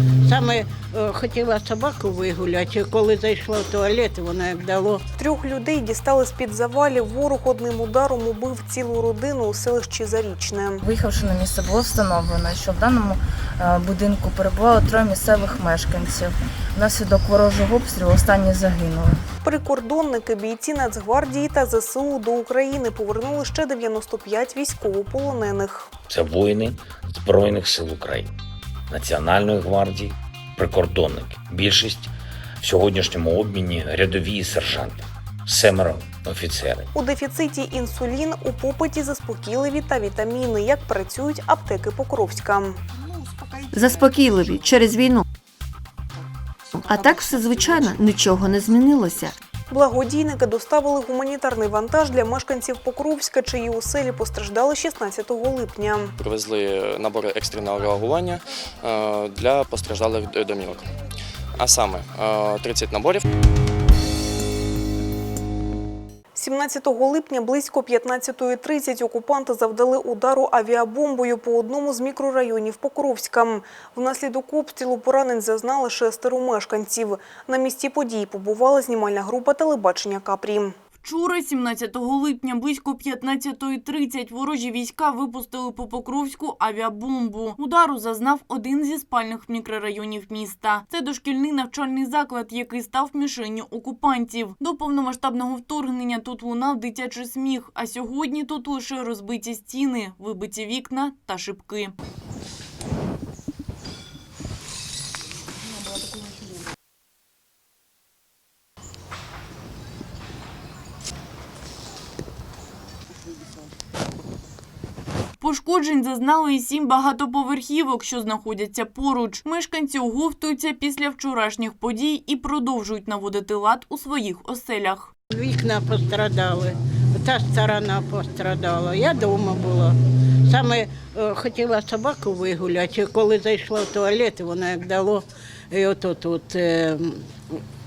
Саме е, хотіла собаку вигуляти, коли зайшла в туалет, вона як дало. Трьох людей дістали з під завалів. Ворог одним ударом убив цілу родину у селищі Зарічне. Виїхавши на місце, було встановлено, що в даному е, будинку перебувало троє місцевих мешканців. Внаслідок ворожого обстрілу останні загинули. Прикордонники, бійці Нацгвардії та ЗСУ до України повернули ще 95 військовополонених. Це воїни Збройних сил України, Національної гвардії, прикордонники. Більшість в сьогоднішньому обміні рядові і сержанти, семеро офіцери. У дефіциті інсулін у попиті заспокійливі та вітаміни. Як працюють аптеки Покровська. заспокійливі через війну. А так все звичайно нічого не змінилося. Благодійники доставили гуманітарний вантаж для мешканців Покровська, чиї оселі постраждали 16 липня. привезли набори екстреного реагування е, для постраждалих домівок. А саме е, 30 наборів. 17 липня близько 15.30 окупанти завдали удару авіабомбою по одному з мікрорайонів Покровська. Внаслідок обстрілу поранень зазнали шестеро мешканців. На місці подій побувала знімальна група телебачення Капрі. Вчора, 17 липня, близько 15.30 ворожі війська випустили по Покровську авіабомбу. Удару зазнав один зі спальних мікрорайонів міста. Це дошкільний навчальний заклад, який став мішенню окупантів. До повномасштабного вторгнення тут лунав дитячий сміх, а сьогодні тут лише розбиті стіни, вибиті вікна та шибки. Пошкоджень зазнали і сім багатоповерхівок, що знаходяться поруч. Мешканці оговтуються після вчорашніх подій і продовжують наводити лад у своїх оселях. Вікна пострадали, та сторона пострадала. Я вдома була. Саме е, хотіла собаку вигуляти, коли зайшла в туалет, вона як дало, і ото тут е,